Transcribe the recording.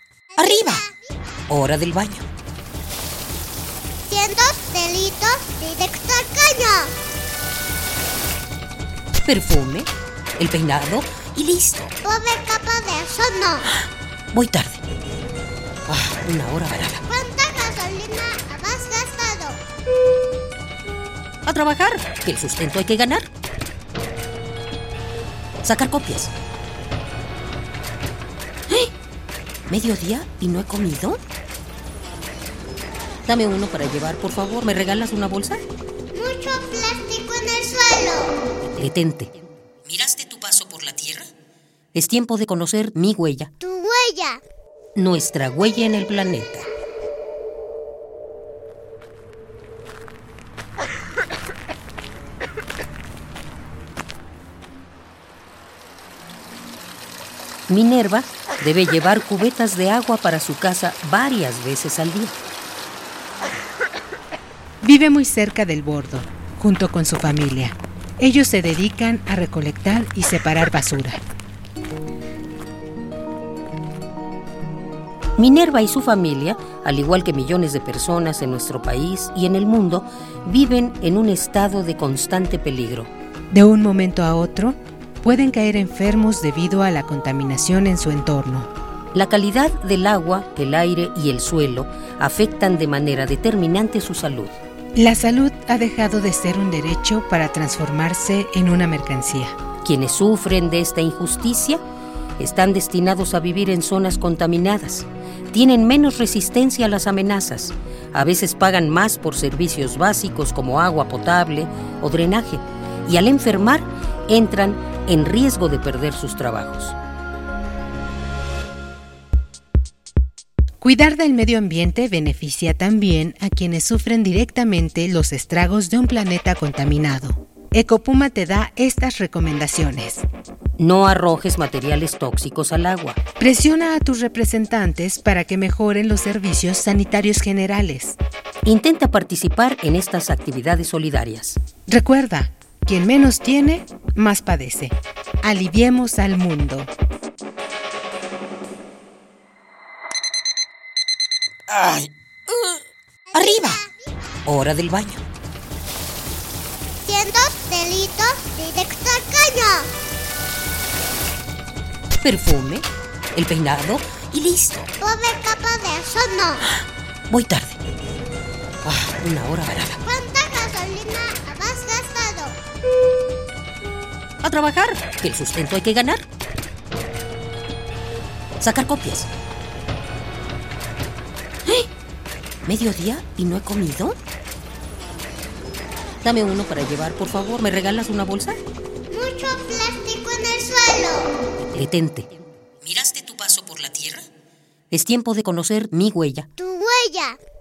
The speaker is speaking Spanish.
Arriba. Hora del baño. Cientos delitos directo al caño. Perfume, el peinado y listo. Pobre capa de ozono. Voy tarde. Ah, una hora varada. ¿Cuánta gasolina has gastado? A trabajar, que el sustento hay que ganar. Sacar copias. ¡Eh! ¿Mediodía y no he comido? Dame uno para llevar, por favor. ¿Me regalas una bolsa? Mucho plástico en el suelo. Detente. ¿Miraste tu paso por la Tierra? Es tiempo de conocer mi huella, Tu huella. nuestra huella en el planeta. Minerva debe llevar cubetas de agua para su casa varias veces al día. Vive muy cerca del bordo, junto con su familia. Ellos se dedican a recolectar y separar basura. Minerva y su familia, al igual que millones de personas en nuestro país y en el mundo, viven en un estado de constante peligro. De un momento a otro, pueden caer enfermos debido a la contaminación en su entorno. La calidad del agua, el aire y el suelo afectan de manera determinante su salud. La salud ha dejado de ser un derecho para transformarse en una mercancía. Quienes sufren de esta injusticia están destinados a vivir en zonas contaminadas, tienen menos resistencia a las amenazas, a veces pagan más por servicios básicos como agua potable o drenaje y al enfermar entran en riesgo de perder sus trabajos. Cuidar del medio ambiente beneficia también a quienes sufren directamente los estragos de un planeta contaminado. Ecopuma te da estas recomendaciones. No arrojes materiales tóxicos al agua. Presiona a tus representantes para que mejoren los servicios sanitarios generales. Intenta participar en estas actividades solidarias. Recuerda, quien menos tiene, más padece. Aliviemos al mundo. Arriba. Hora del baño. Cientos delitos directo al caño. Perfume, el peinado y listo. Pobre capa de ozono. Voy tarde. Ah, una hora varada. ¿Cuánta gasolina has gastado? A trabajar, que el sustento hay que ganar. Sacar copias. ¡Eh! ¿Mediodía y no he comido? Dame uno para llevar, por favor. ¿Me regalas una bolsa? Mucho plástico en el suelo. Detente. ¿Miraste tu paso por la Tierra? Es tiempo de conocer mi huella, Tu huella.